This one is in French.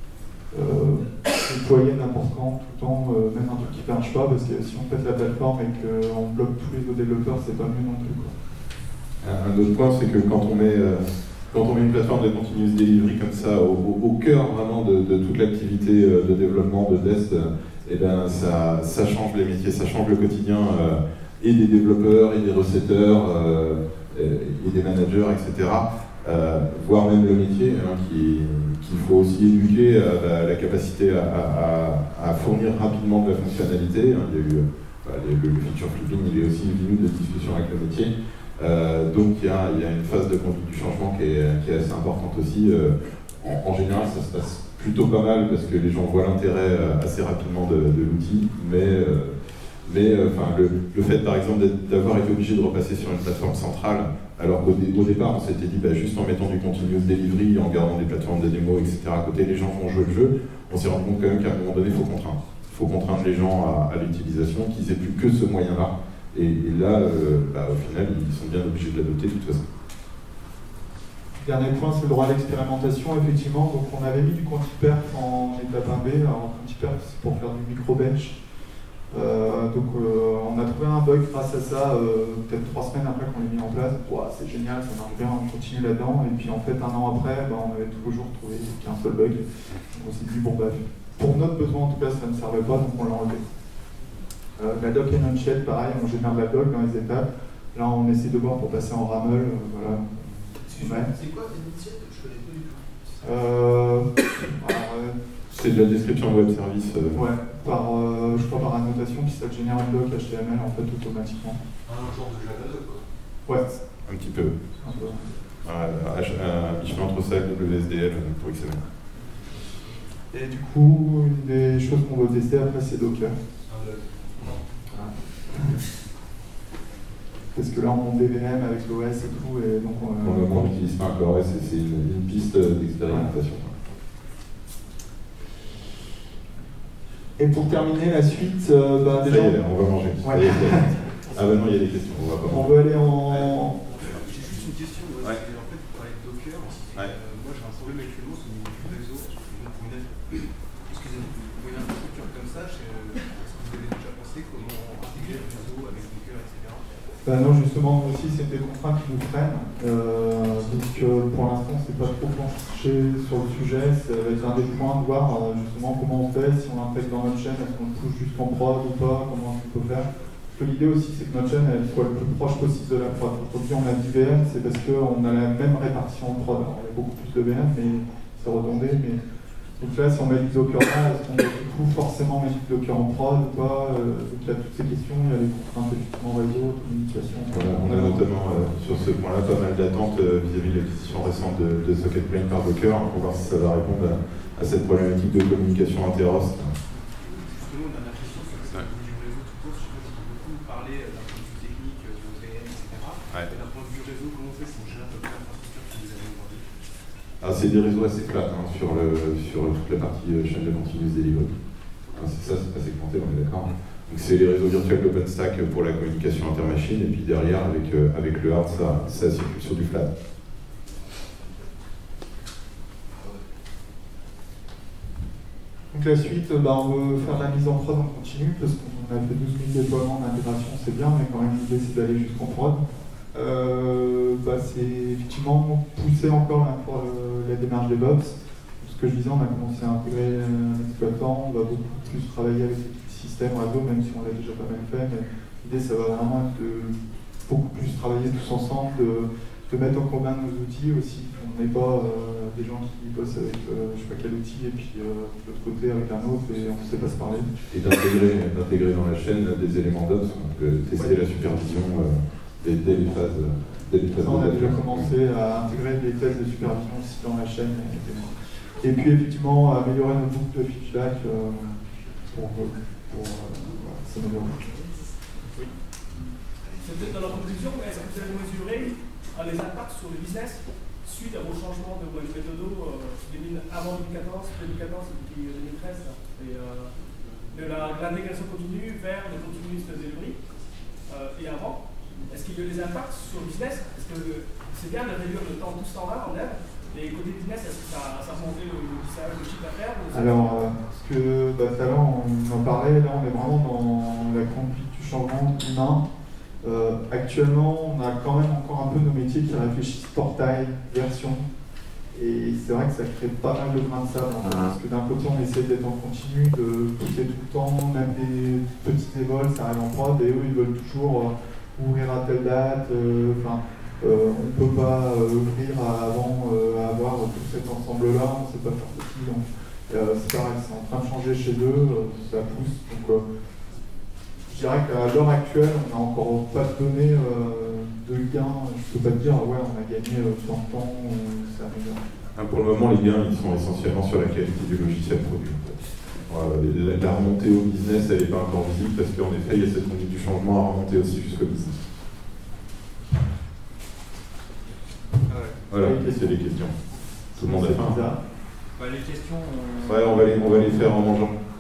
déployer n'importe quand, tout le temps, même un truc qui ne marche pas, parce que si on pète la plateforme et qu'on bloque tous les autres développeurs, c'est pas mieux non plus. Un autre point, c'est que quand on met quand on met une plateforme de continuous delivery comme ça au, cœur vraiment de, toute l'activité euh, de développement, de test, eh ben ça, ça, change les métiers, ça change le quotidien euh, et des développeurs et des recetteurs euh, et, des managers, etc. voire même le métier hein, qu'il faut aussi éduquer à la, capacité à, fournir rapidement de la fonctionnalité. Il y a eu le, le, feature flipping, il est aussi une de discussion avec le métier. Euh, donc il y, a, une phase de conduite du changement qui est, assez importante aussi. Euh, en, général, ça se passe plutôt pas mal parce que les gens voient l'intérêt euh, assez rapidement de, l'outil, mais, le, fait par exemple d'avoir été obligé de repasser sur une plateforme centrale, alors qu'au départ on s'était dit bah, juste en mettant du continuous delivery, en gardant des plateformes de démo, etc. à côté, les gens vont jouer le jeu, on s'est rendu compte quand même qu'à un moment donné, il faut contraindre. Il faut contraindre les gens à, à l'utilisation, qu'ils aient plus que ce moyen-là. Et, là, euh, bah, au final, ils sont bien obligés de l'adopter de toute façon. Dernier point, c'est le droit à l'expérimentation, effectivement. Donc on avait mis du quantiperf en étape 1B. Alors quantiperf, c'est pour faire du micro-bench. Euh, donc euh, on a trouvé un bug grâce à ça, peut-être trois semaines après qu'on l'ait mis en place. c'est génial, ça marche bien, on continue là-dedans. Et puis en fait, un an après, bah, on avait toujours trouvé qu'un seul bug. Donc on s'est dit, bon, bah, pour notre besoin en tout cas, ça ne servait pas, donc on l'a enlevé. Euh, la doc et non-shell, pareil, on génère la doc dans les étapes. Là, on essaie de voir pour passer en ramel. Euh, voilà. C'est quoi l'initial Je connais pas du tout? Euh, c'est de la description web service. Ouais, par, je crois par annotation, puis ça te génère une doc HTML en fait automatiquement. Un genre de Java quoi Ouais. Un petit peu. Un peu. Un chemin entre ça et WSDL pour XML. Et du coup, une des choses qu'on va tester après, c'est Docker. Parce que là, on monte DVM avec l'OS et tout, et donc on. on n'utilise pas l'OS, c'est une, piste d'expérimentation. Et pour terminer la suite, euh, bah, déjà. on va manger. ah bah non, il y a des questions. On, va pas on veut aller en. J'ai juste une question. Ouais. En fait, pour parler de Docker, ouais. euh, moi j'ai un problème actuellement, c'est au niveau du réseau. Excusez-moi, pour une infrastructure comme ça, comment intégrer le réseau avec Docker, etc. Ben bah non, justement, aussi, c'est des contraintes qui nous freinent. Euh, donc, euh, pour l'instant, c'est pas trop penché sur le sujet. C'est un des points de voir euh, justement comment on fait, si on l'intègre dans notre chaîne, est-ce qu'on le pousse jusqu'en prod ou pas, comment on peut faire. Parce que l'idée aussi, c'est que notre chaîne elle soit le plus proche possible de la prod. Aujourd'hui, on a du VM, c'est parce qu'on a la même répartition en prod. Alors, il y a beaucoup plus de VM, mais c'est redondé. Mais donc là, si on met du Docker là, est-ce qu'on doit du coup forcément mettre Docker en prod ou pas euh, Donc il y a toutes ces questions, il y a les contraintes effectivement réseau, communication. Voilà, on a notamment euh, sur ce point-là pas mal d'attentes euh, vis-à-vis de l'acquisition récente de, de Socket Plane par Docker pour voir si ça va répondre à, à cette problématique de communication inter-host. Justement, on a la question sur le niveau du réseau tout court. Je sais pas si vous beaucoup parlé d'un point de vue technique, de VM, etc. Ouais. Et d'un point de vue réseau, comment on fait si on gère à peu près l'infrastructure que vous avez aujourd'hui Ah, c'est des réseaux assez plats hein, sur, toute la partie euh, chaîne de continuous delivery. Hein, c'est ça, c'est pas segmenté, on est d'accord. Donc c'est les réseaux virtuels d'OpenStack pour la communication intermachine, et puis derrière, avec, euh, avec le hard, ça, ça circule sur du flat. Donc la suite, bah, on veut faire la mise en prod en continu, parce qu'on a fait 12 000 déploiements d'intégration, c'est bien, mais quand même l'idée c'est d'aller jusqu'en prod. Euh, bah, c'est effectivement pousser encore la, pour le- la démarche DevOps. Ce que je disais, on a commencé à intégrer un exploitant, on va beaucoup plus travailler avec les systèmes réseau, même si on l'a déjà pas mal fait, mais l'idée ça va vraiment être de beaucoup plus travailler tous ensemble, de, de mettre en commun nos outils aussi. On n'est pas euh, des gens qui bossent avec euh, je sais pas quel outil et puis euh, de l'autre côté avec un autre et on ne sait pas se parler. Et d'intégrer dans la chaîne des éléments d'ops, donc euh, tester la supervision euh, dès, dès euh, Dès on a déjà commencé à intégrer des tests de supervision aussi dans la chaîne. Et, et puis effectivement, améliorer nos boucles de feedback euh, pour, pour euh, voilà, s'améliorer. C'est peut-être dans la conclusion, mais est-ce que vous avez mesuré les impacts sur le business suite à vos changements de web méthodo euh, 2000 avant 2014, 2014 et puis 2013 là, et, euh, de la- de l'intégration continue vers le continuous delivery euh, et avant? Est-ce qu'il y a des impacts sur le business? Est-ce que c'est bien de réduire le temps, tout ce temps-là en dev Et côté business, est-ce que ça, ça a remonté le, le, chiffre d'affaires Alors, euh, parce que bah, tout à l'heure, on en parlait, là on est vraiment dans la conduite du changement humain. Euh, actuellement, on a quand même encore un peu nos métiers qui réfléchissent portail, version. Et c'est vrai que ça crée pas mal de grains de sable. Parce que d'un côté, on essaie d'être en continu, de pousser tout le temps, même des petits évols, ça arrive en prod, et eux, ils veulent toujours euh, ouvrir à telle date. euh, euh, on ne peut pas euh, ouvrir avant à avoir tout cet ensemble-là, on ne sait pas faire ceci. Donc, c'est pareil, c'est en train de changer chez eux, ça pousse. Donc, je dirais qu'à l'heure actuelle, on n'a encore pas euh, de gains. Je ne peux pas te dire, ouais, on a gagné tant de temps, ça améliore. Hein, Pour le moment, les gains, ils sont essentiellement sur la qualité du logiciel produit. Voilà, la, la remontée au business, elle n'est pas encore visible parce qu'en effet, il y a cette conduite du changement à remonter aussi jusqu'au business. Voilà, c'est les questions. Tout le monde a faim. Bah, les questions. on- Ouais, on va les, on va les faire en mangeant.